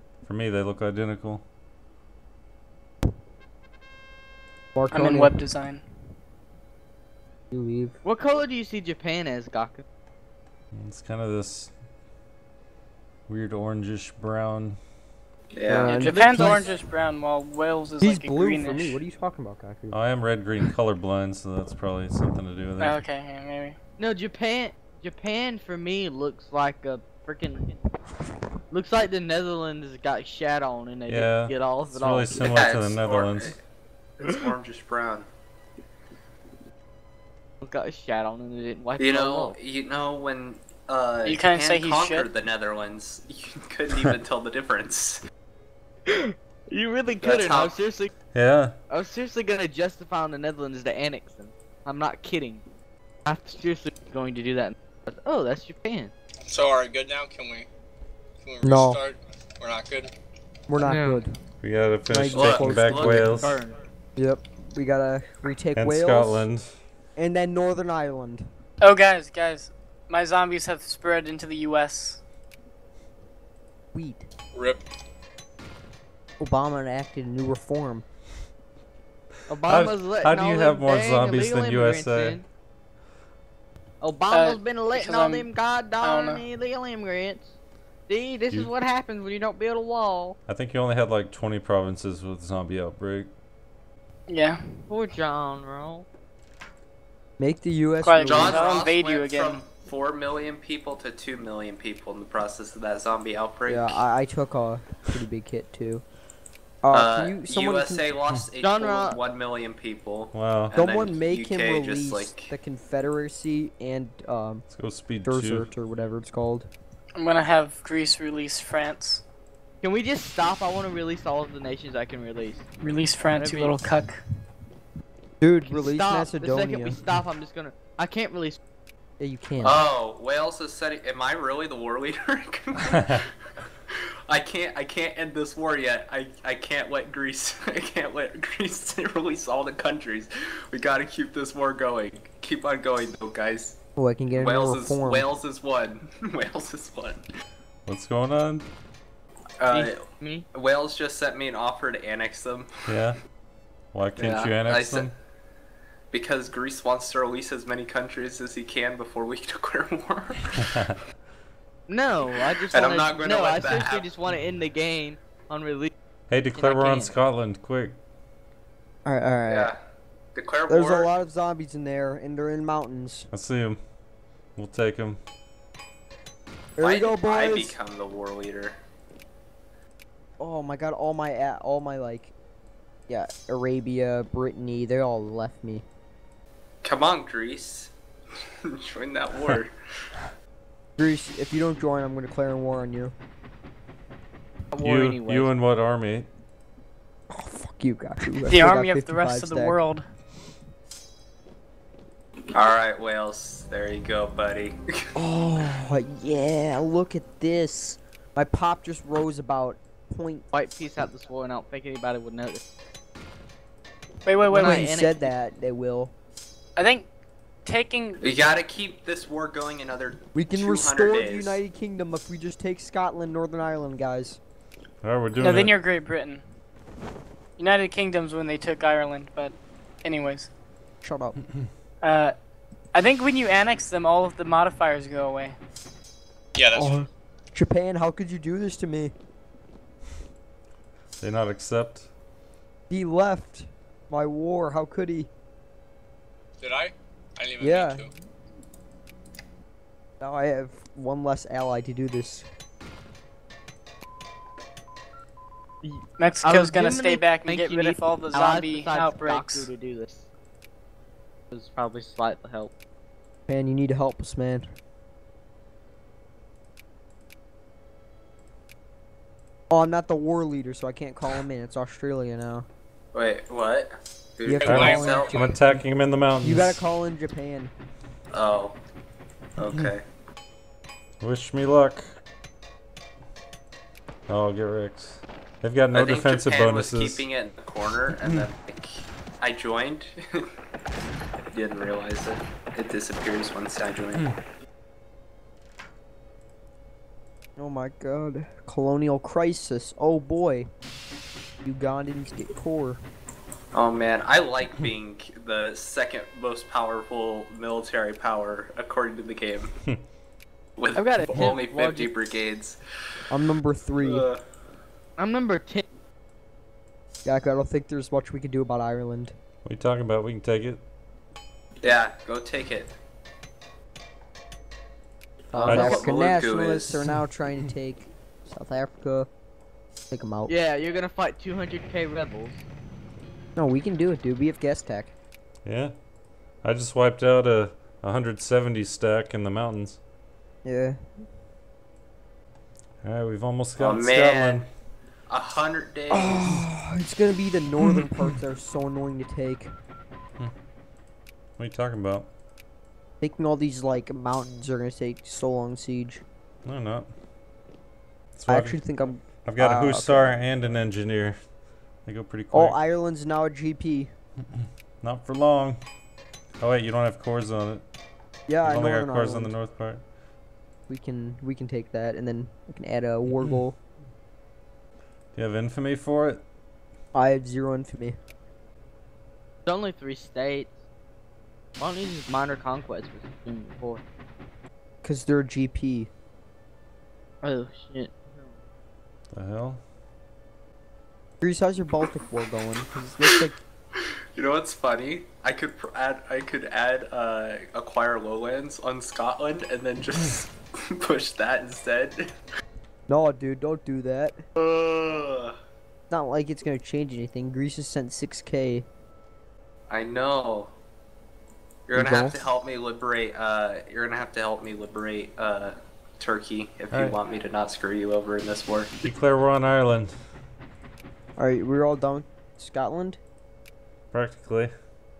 For me, they look identical. I'm in web design. You leave. What color do you see Japan as, Gaku? It's kind of this weird orangish brown. Yeah. Uh, Yeah, Japan's he's- orangish brown, while Wales is He's like a blue greenish. for me. What are you talking about, Gaku? I am red green colorblind, so that's probably something to do with it. Oh, okay, yeah, maybe. No, Japan. Japan for me looks like a freaking. Looks like the Netherlands got shat on and they Yeah, didn't get all of it's it all. really similar to the Netherlands. Or, it's orangish brown. Got a shat on and didn't wipe You know, you know when uh, You can't say he conquered should? the Netherlands, you couldn't even tell the difference. You really couldn't. how- I was seriously, Yeah, I was seriously gonna justify on the Netherlands to annex them. I'm not kidding. I'm seriously going to do that. Oh, that's Japan. So are we good now? Can we? Can we No. restart? We're not good. We're not No. good. we gotta finish Look, taking back look Wales Yep. We gotta retake and Wales Scotland. And then Northern Ireland. Oh, guys, guys. My zombies have spread into the US. Wheat. Rip. Obama enacted a new reform. Obama's letting how do all you them have more zombies illegal than immigrants USA? in. Obama's Uh, been letting all I'm- them I goddamn don't know. illegal immigrants. See, this You- is what happens when you don't build a wall. I think you only had like 20 provinces with zombie outbreak. Yeah. Poor John Roll. Make the U.S. Quite John I'll Ross invade went you again. from four million people to two million people in the process of that zombie outbreak. Yeah, I, I took a pretty big hit too. Uh, Uh, can you, someone can- USA lost a John total of one million people. Wow. Someone make him UK just, release like- the Confederacy and um, Let's go speed two. Desert or whatever it's called. I'm gonna have Greece release France. Can we just stop? I want to release all of the nations I can release. Release France, you Whatever little cuck. Dude, Can release stop. The second we stop, I'm just gonna. I can't release. Yeah, you can. Oh, Wales is setting. Am I really the war leader? I can't. I can't end this war yet. I. I can't let Greece. I can't let Greece release all the countries. We gotta keep this war going. Keep on going, though, guys. oh, I can get a new Wales is reform. Wales is one. Wales is one. What's going on? Uh, me. Wales just sent me an offer to annex them Yeah. Why can't Yeah, you I annex said- them? Because Greece wants to release as many countries as he can before we declare war. No, I just And I'm want not gonna No, let I that seriously happen. just want to end the game on release. hey, declare war on. Scotland, quick. Alright, alright. yeah. Declare There's war. a lot of zombies in there, and they're in mountains. Let's see them. We'll take them. There Why we go, did I become the war leader. Oh my god, all my all my like, yeah, Arabia, Brittany, they all left me. Come on, Greece. Join that war. Greece, if you don't join, I'm gonna declare war on you. War You, anyways. you and what army? Oh fuck you, got you. The army of the rest 55 of the world. Alright, Wales. There you go, buddy. Oh yeah, look at this. My pop just rose about point. White peace out this war, and I don't think anybody would notice. Wait, wait, wait, When When I wait. he annex- said that, they will. I think taking we gotta keep this war going another We can 200 restore the. United Kingdom if we just take Scotland, Northern Ireland, guys. Alright, we're doing no, then you're Great Britain. United Kingdom's when they took Ireland, but anyways. Shut up. Uh, I think when you annex them, all of the modifiers go away. Yeah, that's Oh, Japan, how could you do this to me? They not accept? He left my war. How could he? Did I? I didn't even Yeah. mean to. Now I have one less ally to do this. Mexico's gonna stay back and get rid of all the allies zombie outbreaks. To do this. This probably slightly help. Man, you need to help us, man. Oh, I'm not the war leader, so I can't call him in. It's Australia now. Wait, what? Who You have to wants call in I'm attacking him in the mountains. You gotta call in Japan. Oh. Okay. Wish me luck. Oh, I'll get Ricks. They've got no I think defensive Japan bonuses. was keeping it in the corner, and then like, I joined. Didn't realize it. It disappears once I join. Hmm. Oh my god. Colonial crisis. Oh boy. Ugandans get core. Oh man, I like being the second most powerful military power according to the game. With I've got a only hint 50 logic- brigades. I'm number three. Uh, I'm number ten. Gaku, I don't think there's much we can do about Ireland. What are you talking about? We can take it. yeah, go take it. South I African nationalists are now trying to take South Africa. Take them out. Yeah, you're gonna fight 200k rebels. No, we can do it, dude. We have gas tech. Yeah. I just wiped out a 170 stack in the mountains. Yeah. Alright, we've almost Oh got man, Scotland. a hundred days. Oh, it's gonna be the northern parts that are so annoying to take. What are you talking about? Taking all these like mountains are gonna take so long siege. No, not. That's I why actually think I'm. I've got a ah, okay. hussar and an engineer. They go pretty Oh. Ireland's now a GP. Not for long. Oh wait, you don't have cores on it. Yeah, You've I only know. got cores on the north part. We can we can take that, and then we can add a war goal. Do you have infamy for it? I have zero infamy. There's only three states. Why don't you just minor conquest was before? Cause they're a GP. Oh shit. The hell? Greece, how's your Baltic War going? 'Cause it looks like You know what's funny? I could pr- add. I could add uh, acquire lowlands on Scotland and then just push that instead. no, dude, don't do that. Ugh. Not like it's gonna change anything. Greece has sent 6k. I know. You're gonna have to help me liberate. Uh, you're gonna have to help me liberate uh, Turkey if you Alright. want me to not screw you over in this war. Declare war on Ireland. All right, we're all done. Scotland. Practically.